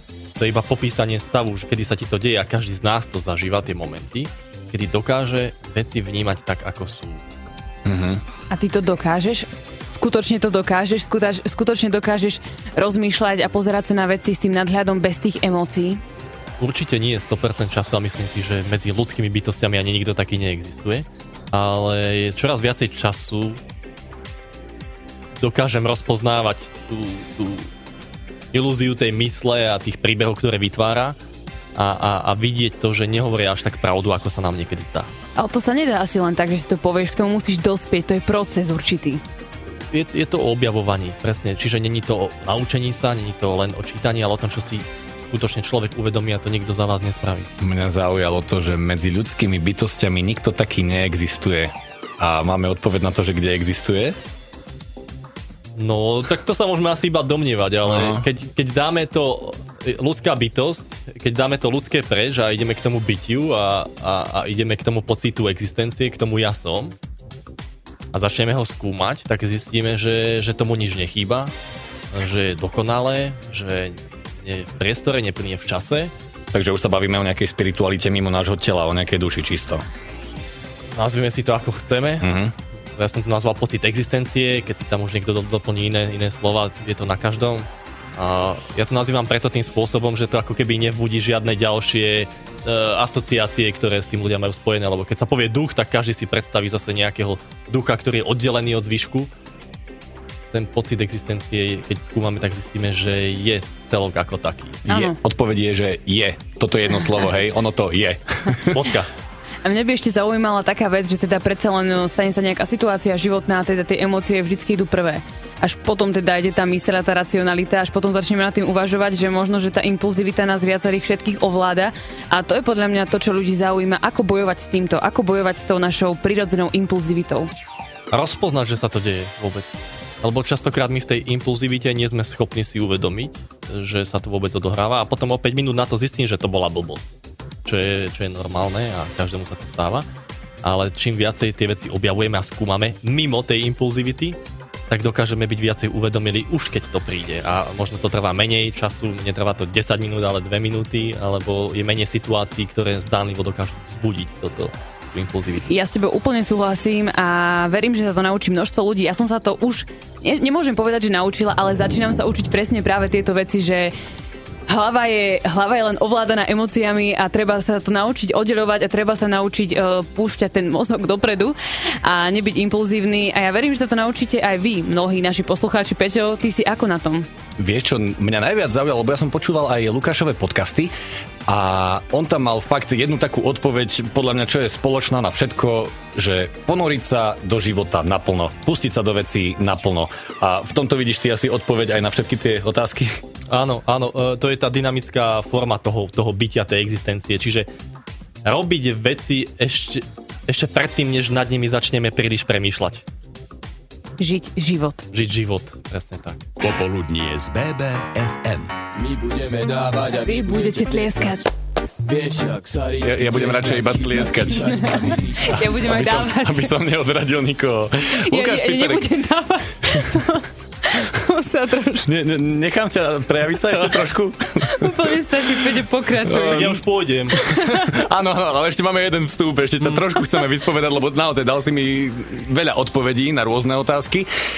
To je iba popísanie stavu, že kedy sa ti to deje a každý z nás to zažíva, tie momenty, kedy dokáže veci vnímať tak, ako sú. Mm-hmm. A ty to dokážeš? Skutočne to dokážeš? Skutoč, skutočne dokážeš rozmýšľať a pozerať sa na veci s tým nadhľadom bez tých emócií? Určite nie 100% času a myslím si, že medzi ľudskými bytostiami ani nikto taký neexistuje. Ale čoraz viacej času dokážem rozpoznávať tú, tú ilúziu tej mysle a tých príbehov, ktoré vytvára a, a, a vidieť to, že nehovoria až tak pravdu, ako sa nám niekedy zdá. Ale to sa nedá asi len tak, že si to povieš, k tomu musíš dospieť, to je proces určitý. Je, je to o objavovaní, presne. Čiže není to o naučení sa, není to len o čítaní, ale o tom, čo si skutočne človek uvedomí a to nikto za vás nespraví. Mňa zaujalo to, že medzi ľudskými bytostiami nikto taký neexistuje. A máme odpoveď na to, že kde existuje? No, tak to sa môžeme asi iba domnievať, ale no. keď, keď dáme to ľudská bytosť, keď dáme to ľudské preč a ideme k tomu bytiu a, a, a ideme k tomu pocitu existencie, k tomu ja som a začneme ho skúmať, tak zistíme, že, že tomu nič nechýba, že je dokonalé, že je v priestore, neplnie v čase. Takže už sa bavíme o nejakej spiritualite mimo nášho tela, o nejakej duši čisto. Nazvime si to ako chceme. Mhm ja som to nazval pocit existencie, keď si tam už niekto doplní iné, iné slova, je to na každom. A ja to nazývam preto tým spôsobom, že to ako keby nebudí žiadne ďalšie e, asociácie, ktoré s tým ľudia majú spojené, lebo keď sa povie duch, tak každý si predstaví zase nejakého ducha, ktorý je oddelený od zvyšku. Ten pocit existencie, keď skúmame, tak zistíme, že je celok ako taký. Je. Odpoveď je, že je. Toto je jedno slovo, hej, ono to je. Bodka. A mňa by ešte zaujímala taká vec, že teda predsa len no, stane sa nejaká situácia životná a teda tie emócie vždycky idú prvé. Až potom teda ide tá myseľa, tá racionalita, až potom začneme nad tým uvažovať, že možno, že tá impulzivita nás viacerých všetkých ovláda. A to je podľa mňa to, čo ľudí zaujíma, ako bojovať s týmto, ako bojovať s tou našou prirodzenou impulzivitou. Rozpoznať, že sa to deje vôbec. Lebo častokrát my v tej impulzivite nie sme schopní si uvedomiť, že sa to vôbec odohráva a potom o 5 minút na to zistím, že to bola blbosť čo je, čo je normálne a každému sa to stáva. Ale čím viacej tie veci objavujeme a skúmame mimo tej impulzivity, tak dokážeme byť viacej uvedomili už keď to príde. A možno to trvá menej času, netrvá to 10 minút, ale 2 minúty, alebo je menej situácií, ktoré zdánlivo dokážu vzbudiť toto impulzivitu. Ja s tebou úplne súhlasím a verím, že sa to naučí množstvo ľudí. Ja som sa to už, ne, nemôžem povedať, že naučila, ale začínam sa učiť presne práve tieto veci, že hlava je, hlava je len ovládaná emóciami a treba sa to naučiť oddelovať a treba sa naučiť uh, púšťať ten mozog dopredu a nebyť impulzívny. A ja verím, že sa to naučíte aj vy, mnohí naši poslucháči. Peťo, ty si ako na tom? Vieš čo, mňa najviac zaujalo, lebo ja som počúval aj Lukášové podcasty a on tam mal fakt jednu takú odpoveď, podľa mňa, čo je spoločná na všetko, že ponoriť sa do života naplno, pustiť sa do vecí naplno. A v tomto vidíš ty asi odpoveď aj na všetky tie otázky? Áno, áno, e, to je tá dynamická forma toho, toho bytia, tej existencie. Čiže robiť veci ešte, ešte predtým, než nad nimi začneme príliš premýšľať. Žiť život. Žiť život, presne tak. Popoludnie z BBFM. My budeme dávať a vy budete tlieskať. Ja, ja budem radšej iba tlieskať. ja budem aj dávať. Som, aby som neodradil nikoho. Ja, ja, ja nebudem dávať. sa trošku. Ne, ne, nechám ťa prejaviť sa ešte trošku. Úplne stačí, Peťo, pokračuj. Tak ja už pôjdem. Áno, ale ešte máme jeden vstup, ešte sa trošku chceme vyspovedať, lebo naozaj dal si mi veľa odpovedí na rôzne otázky,